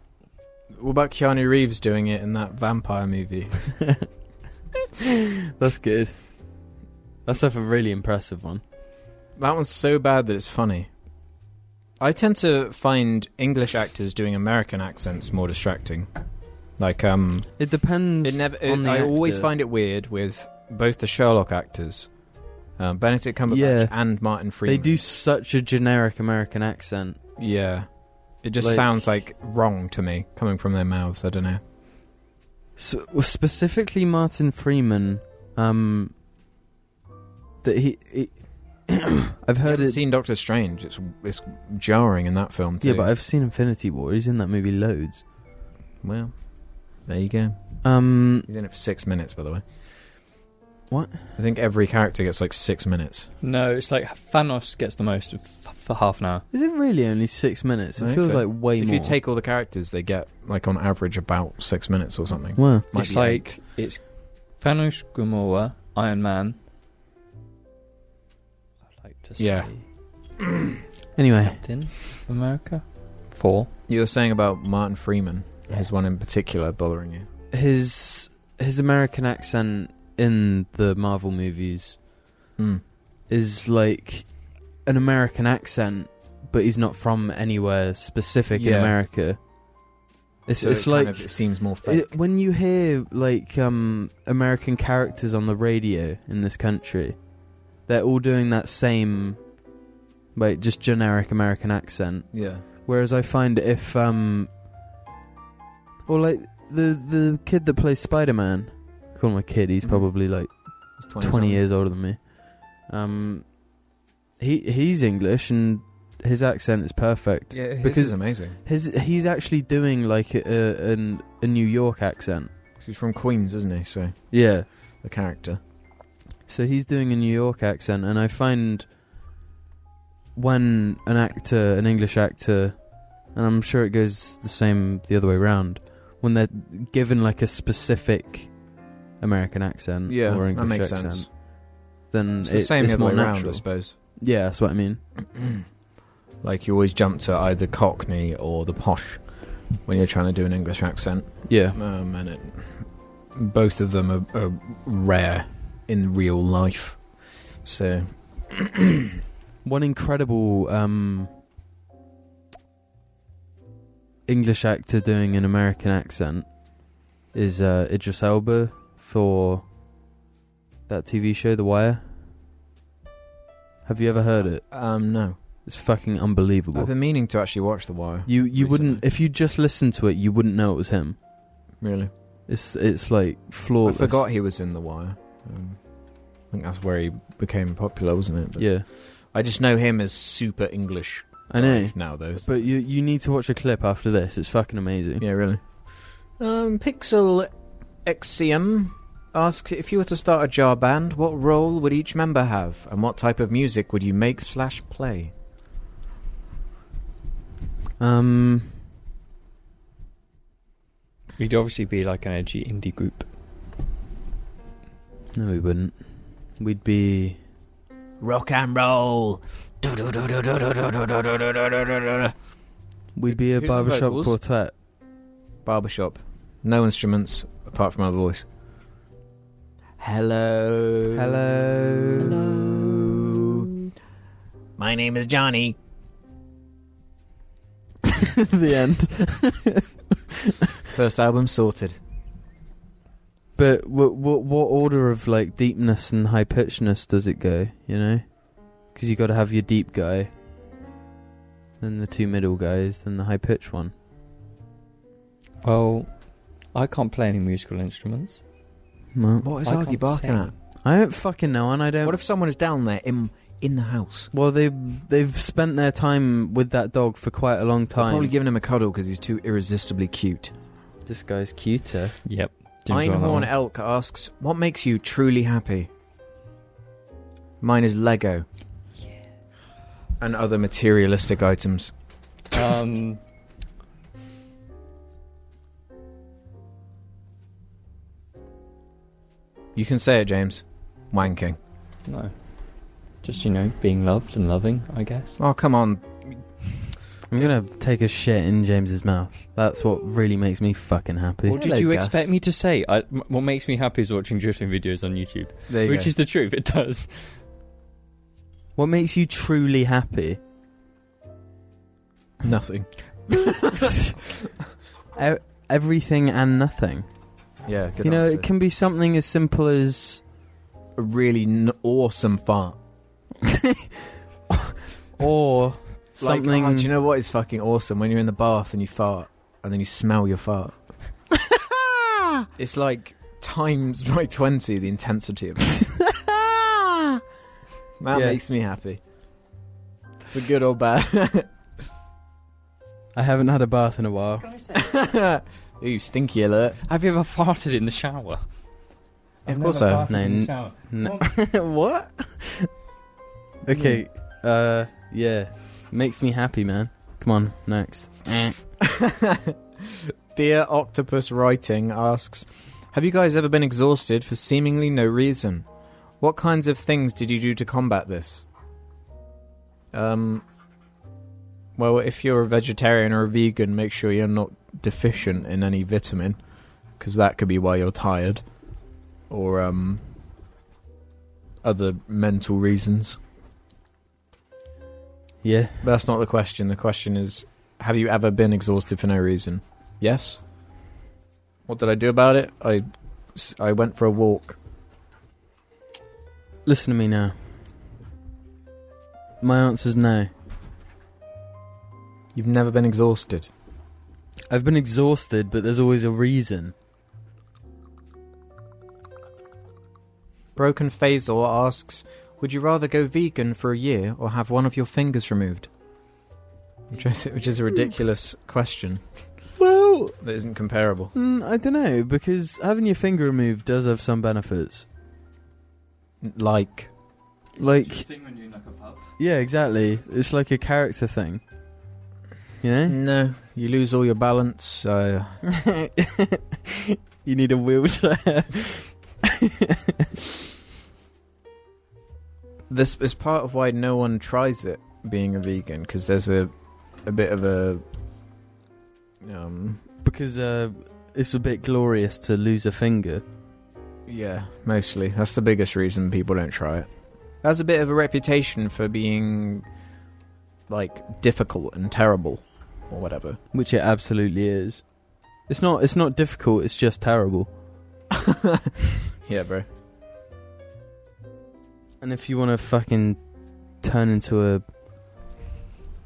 What about Keanu Reeves doing it in that vampire movie? that's good. That's a really impressive one. That one's so bad that it's funny. I tend to find English actors doing American accents more distracting. Like, um, It depends. it never. It, on the I always actor. find it weird with both the Sherlock actors, um, Benedict Cumberbatch Yeah. and Martin Freeman. they do such a generic American accent. Yeah, it just Like- sounds like wrong to me coming from their mouths. I don't know. So, well, specifically, Martin Freeman. Um, that he, he I've heard I've it. seen Doctor Strange. It's it's jarring in that film too. yeah, but I've seen Infinity War. He's in that movie loads. well, there you go. Um, He's in it for six minutes, by the way. What? I think every character gets like six minutes. No, it's like Thanos gets the most f- for half an hour. is it really only six minutes? I It think feels so. like way if more. you take all the characters, they get like on average about six minutes or something. wow, Might it's be like eight. it's Thanos, Gamora, Iron Man. I'd like to say Yeah. anyway, Captain America. Four. you were saying about Martin Freeman. There's one in particular bothering you. his his American accent in the Marvel movies Mm. is like an American accent, but he's not from anywhere specific in Yeah. America. It's So it's it like kind of- it seems more fake. it, when you hear like um American characters on the radio in this country, they're all doing that same like just generic American accent. yeah, Whereas I find if um or like the the kid that plays Spider Man, call him a kid, he's Mhm. probably like it's twenty years Mm-hmm. older than me. Um he he's English and his accent is perfect. Yeah, his because- is amazing. His he's actually doing like a, a an a New York accent. He's from Queens, isn't he? So Yeah. the character. So he's doing a New York accent, and I find when an actor, an English actor, and I'm sure it goes the same the other way round, when they're given like a specific American accent Yeah, or Mm, English that makes accent, sense. then It's the it- same it's the other way more around, natural. I suppose. yeah, that's what I mean. like you always jump to either Cockney or the posh when you're trying to do an English accent, Yeah, um, and it, both of them are, are rare in real life. So one incredible um, English actor doing an American accent is uh, Idris Elba for that TV show, The Wire. Have you ever heard it? um, no, It's fucking I've unbelievable. been meaning to actually watch The Wire. You you Recently. wouldn't if you just listened to it, you wouldn't know it was him. Really, It's it's like I flawless. forgot he was in The Wire. Um, I think that's where he became popular, wasn't it? But Yeah, I just know him as super English. I know. guy Now though, But you you need to watch a clip after this. It's fucking amazing. Yeah, really. Um, Pixel Exium asks if you were to start a jar band, what role would each member have, and what type of music would you make slash play? Um. We'd obviously be like an edgy indie group. No, we wouldn't. We'd be. Rock and roll. We'd be a Who's the barbershop vocals? quartet. Barbershop. No instruments apart from our voice. Hello. Hello. My name is Johnny. the end. First album sorted. But what what what order of like deepness and high pitchedness does it go? You know, because you got to have your deep guy, then the two middle guys, then the high pitched one. Well, I can't play any musical instruments. No, What is I Argy can't Oh, barking sing. at? I don't fucking know, and I don't. What if someone is down there in in the house? well, they they've spent their time with that dog for quite a long They're time. Probably giving him a cuddle because he's too irresistibly cute. This guy's cuter. Yep. Jim's wrong on that Einhorn one. Elk asks, "What makes you truly happy?" Mine is Lego. And other materialistic items. Um. You can say it, James. Wanking. No. Just you know, being loved and loving, I guess. Oh, come on. I'm gonna take a shit in James's mouth. That's what really makes me fucking happy. What did Hello, you Gus. expect me to say? I, m- what makes me happy is watching drifting videos on YouTube, There you which go. is the truth. It does. What makes you truly happy? nothing. E- Everything and nothing. Yeah, good you know, answer. it can be something as simple as a really n- awesome fart. or Like, something. oh, do you know what is fucking awesome? When you're in the bath and you fart, and then you smell your fart. it's like times by 20 the intensity of it. that Yeah. makes me happy. For good or bad. I haven't had a bath in a while. Ooh, stinky alert. Have you ever farted in the shower? Of course I have. farted in the shower. No. what? Okay. Uh, yeah. Makes me happy, man. Come on, next. Eh. Dear Octopus Writing asks Have you guys ever been exhausted for seemingly no reason? What kinds of things did you do to combat this? Um. Well, if you're a vegetarian or a vegan, make sure you're not deficient in any vitamin, because that could be why you're tired, or um, other mental reasons. Yeah. But that's not the question. The question is, have you ever been exhausted for no reason? Yes. What did I do about it? I, s- I went for a walk. Listen to me now. My answer's no. You've never been exhausted. I've been exhausted, but there's always a reason. Broken Phasor asks, would you rather go vegan for a year or have one of your fingers removed? Which is, which is a ridiculous question Well, that isn't comparable. mm, I don't know because having your finger removed does have some benefits. Like, Like, yeah, exactly. It's like a character thing. You know. no, you lose all your balance. Uh, Mm. you need a wheelchair. this is part of why no one tries it being a vegan because there's a a bit of a um because uh, it's a bit glorious to lose a finger. yeah mostly that's the biggest reason people don't try it has a bit of a reputation for being like difficult and terrible or whatever Which it absolutely is. It's not. It's not difficult. It's just terrible. yeah bro And if you want to fucking turn into a,